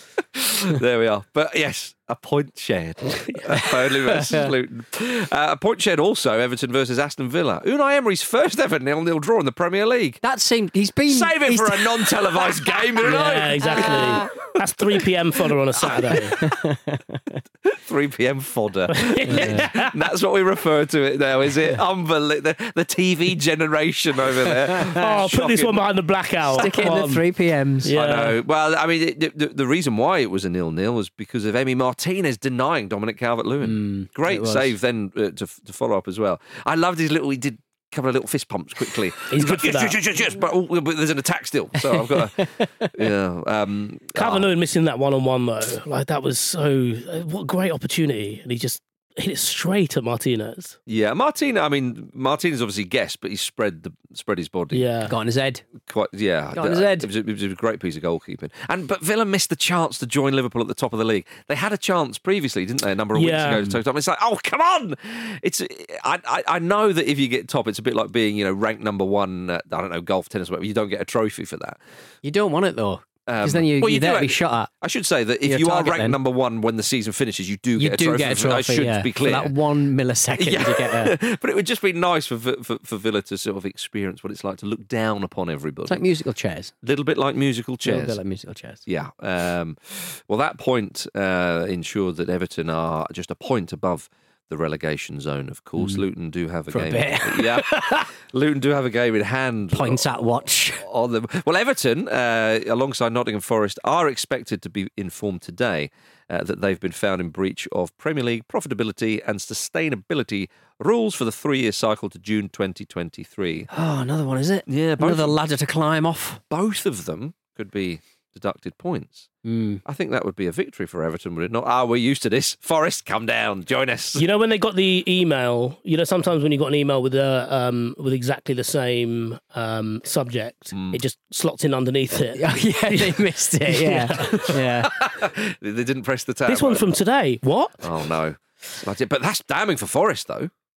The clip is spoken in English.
there we are. But yes, a point shared. Burnley versus Luton. Uh, a point shared also Everton versus Aston Villa. Unai Emery's first ever nil-nil draw in the Premier League. That seemed he's been Save it he's- for a non-televised game, Unai. Yeah, exactly. That's 3 p.m. fodder on a Saturday. 3 p.m. fodder. That's what we refer to it now, is it? Unbelievable. The, the TV generation over there. Oh, put this one behind the blackout. Stick it in Come the three PMs. Yeah. I know. Well, I mean, it, the, the reason why it was a nil-nil was because of Emi Martinez denying Dominic Calvert-Lewin. Great save then uh, to, to follow up as well. I loved his little. He did a couple of little fist pumps quickly. He's good yes, that. yes, yes, yes, yes, but, oh, but there's an attack still, so I've got. To, yeah. Um, Calvin ah, Lewin missing that one on one though, like that was so what a great opportunity, and he just hit it straight at Martinez. yeah, Martin. I mean, Martinez obviously guessed, but he spread the spread his body. Yeah, Got on his head. Quite, yeah, Got on his uh, head. It was, a, it was a great piece of goalkeeping. And but Villa missed the chance to join Liverpool at the top of the league. They had a chance previously, didn't they? A number of Yeah. weeks ago. To top. It's like, oh come on! It's I, I I know that if you get top, it's a bit like being you know ranked number one. At, I don't know golf, tennis, whatever. You don't get a trophy for that. You don't want it though. Because Um, then you, well, you're do there to be shot at. I should say that if you are ranked then. number one when the season finishes, you do You get a do trophy. get a trophy. I should yeah. be clear. For that one millisecond you get a. but it would just be nice for, for for Villa to sort of experience what it's like to look down upon everybody. It's like musical chairs. a little bit like musical chairs. A little bit like musical chairs. Yeah. Um, well, that point uh, ensured that Everton are just a point above the relegation zone. Of course, Luton do have a Mm. For a game. bit. yeah, Luton do have a game in hand. Points at watch. on them. Well, Everton, uh, alongside Nottingham Forest, are expected to be informed today uh, that they've been found in breach of Premier League profitability and sustainability rules for the three-year cycle to June 2023. Oh, another one, is it? Yeah, Another ladder to climb off. both of them could be deducted points. Mm. I think that would be a victory for Everton, would it not? Ah, we're used to this. Forest, come down, join us. You know when they got the email, you know sometimes when you got an email with a um, with exactly the same um, subject, Hmm. it just slots in underneath it. yeah, they missed it. Yeah. yeah. they they didn't press the tab. This one's from today. What? Oh no, That's it. but that's damning for Forest, though.